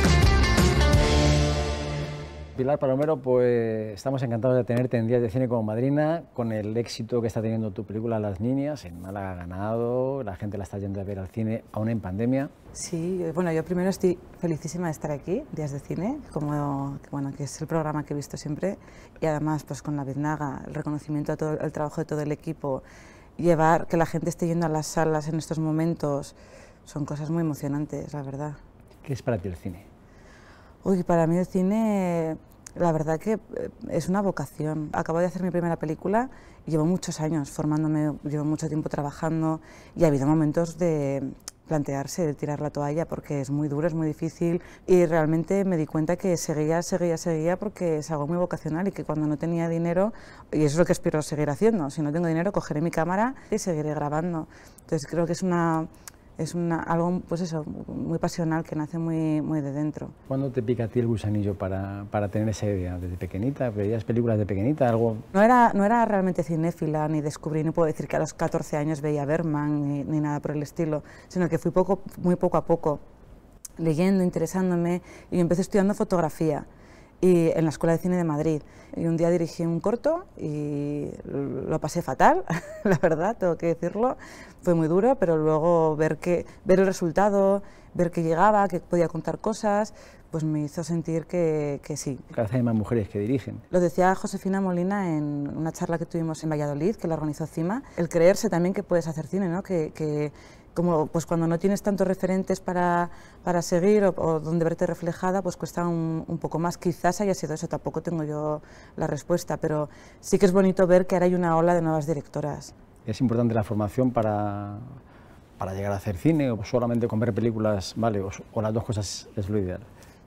Pilar Palomero, pues estamos encantados de tenerte en Días de Cine como madrina, con el éxito que está teniendo tu película Las Niñas, en Málaga ha ganado, la gente la está yendo a ver al cine, aún en pandemia. Sí, bueno, yo primero estoy felicísima de estar aquí, Días de Cine, como, bueno, que es el programa que he visto siempre, y además pues con la Biznaga, el reconocimiento a todo el trabajo de todo el equipo, llevar que la gente esté yendo a las salas en estos momentos, son cosas muy emocionantes, la verdad. ¿Qué es para ti el cine? Uy, para mí el cine, la verdad que eh, es una vocación. Acabo de hacer mi primera película y llevo muchos años formándome, llevo mucho tiempo trabajando y ha habido momentos de plantearse, de tirar la toalla porque es muy duro, es muy difícil y realmente me di cuenta que seguía, seguía, seguía porque es algo muy vocacional y que cuando no tenía dinero, y eso es lo que espero seguir haciendo, si no tengo dinero cogeré mi cámara y seguiré grabando. Entonces creo que es una es una, algo pues eso, muy pasional que nace muy, muy de dentro. ¿Cuándo te pica a ti el gusanillo para, para tener esa idea? ¿Desde pequeñita? ¿Veías películas de pequeñita? Algo... No, era, no era realmente cinéfila, ni descubrí, no puedo decir que a los 14 años veía Berman, ni, ni nada por el estilo, sino que fui poco, muy poco a poco leyendo, interesándome, y empecé estudiando fotografía y en la Escuela de Cine de Madrid. Y un día dirigí un corto y lo pasé fatal, la verdad, tengo que decirlo. Fue muy duro, pero luego ver, que, ver el resultado, ver que llegaba, que podía contar cosas, pues me hizo sentir que, que sí. Cada vez hay más mujeres que dirigen. Lo decía Josefina Molina en una charla que tuvimos en Valladolid, que la organizó CIMA, el creerse también que puedes hacer cine, ¿no? que, que como pues cuando no tienes tantos referentes para, para seguir o, donde verte reflejada, pues cuesta un, un, poco más. Quizás haya sido eso, tampoco tengo yo la respuesta, pero sí que es bonito ver que ahora hay una ola de nuevas directoras. ¿Es importante la formación para, para llegar a hacer cine o solamente con películas, vale, o las dos cosas es lo ideal?